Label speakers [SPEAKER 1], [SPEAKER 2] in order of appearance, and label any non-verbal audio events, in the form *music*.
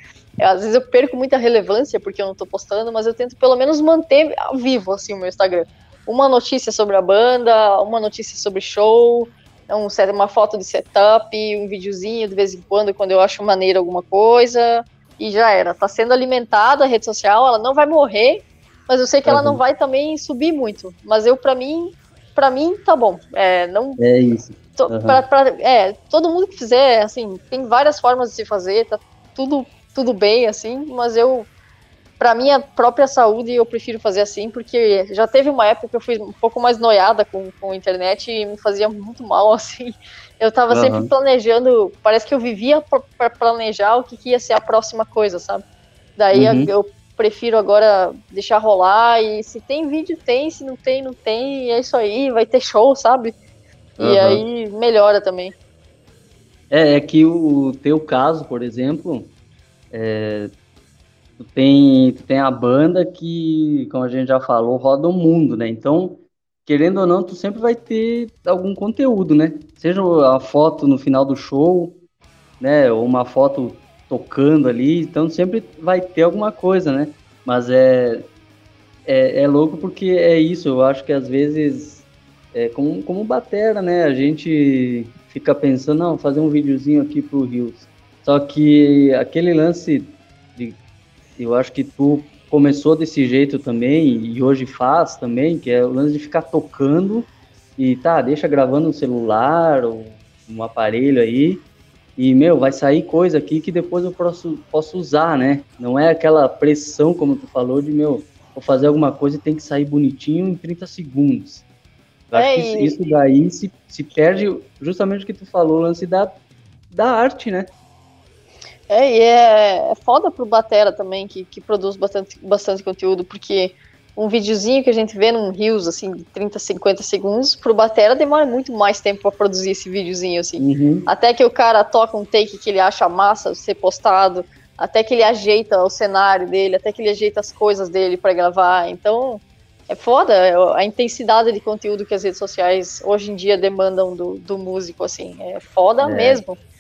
[SPEAKER 1] Às vezes eu perco muita relevância porque eu não tô postando, mas eu tento pelo menos manter vivo assim, o meu Instagram. Uma notícia sobre a banda, uma notícia sobre show, um, uma foto de setup, um videozinho de vez em quando, quando eu acho maneiro alguma coisa. E já era. Tá sendo alimentada a rede social, ela não vai morrer, mas eu sei que uhum. ela não vai também subir muito. Mas eu, para mim, para mim tá bom. É, não,
[SPEAKER 2] é isso.
[SPEAKER 1] Uhum. Pra, pra, é, todo mundo que fizer, assim, tem várias formas de se fazer, tá tudo, tudo bem, assim, mas eu, pra minha própria saúde, eu prefiro fazer assim, porque já teve uma época que eu fui um pouco mais noiada com, com a internet e me fazia muito mal, *laughs* assim. Eu tava uhum. sempre planejando, parece que eu vivia para planejar o que, que, ia ser a próxima coisa, sabe? Daí uhum. eu prefiro agora deixar rolar e se tem vídeo, tem, se não tem, não tem, é isso aí, vai ter show, sabe? E uhum. aí melhora também.
[SPEAKER 2] É, é que o teu caso, por exemplo, é, tu, tem, tu tem a banda que, como a gente já falou, roda o mundo, né? Então, querendo ou não, tu sempre vai ter algum conteúdo, né? Seja a foto no final do show, né? Ou uma foto tocando ali, então sempre vai ter alguma coisa, né? Mas é, é, é louco porque é isso, eu acho que às vezes é, como, como batera, né? A gente fica pensando, não, fazer um videozinho aqui pro Rios. Só que aquele lance, eu acho que tu começou desse jeito também, e hoje faz também, que é o lance de ficar tocando e tá, deixa gravando no celular ou um aparelho aí, e, meu, vai sair coisa aqui que depois eu posso, posso usar, né? Não é aquela pressão, como tu falou, de, meu, vou fazer alguma coisa e tem que sair bonitinho em 30 segundos. Eu acho é, que isso, isso daí se, se perde justamente o que tu falou, o lance da, da arte, né?
[SPEAKER 1] É, e é, é foda pro Batera também, que, que produz bastante, bastante conteúdo, porque um videozinho que a gente vê num Reels, assim, de 30, 50 segundos, pro Batera demora muito mais tempo para produzir esse videozinho, assim. Uhum. Até que o cara toca um take que ele acha massa ser postado, até que ele ajeita o cenário dele, até que ele ajeita as coisas dele para gravar. Então, é foda a intensidade de conteúdo que as redes sociais hoje em dia demandam do, do músico, assim, é foda é. mesmo.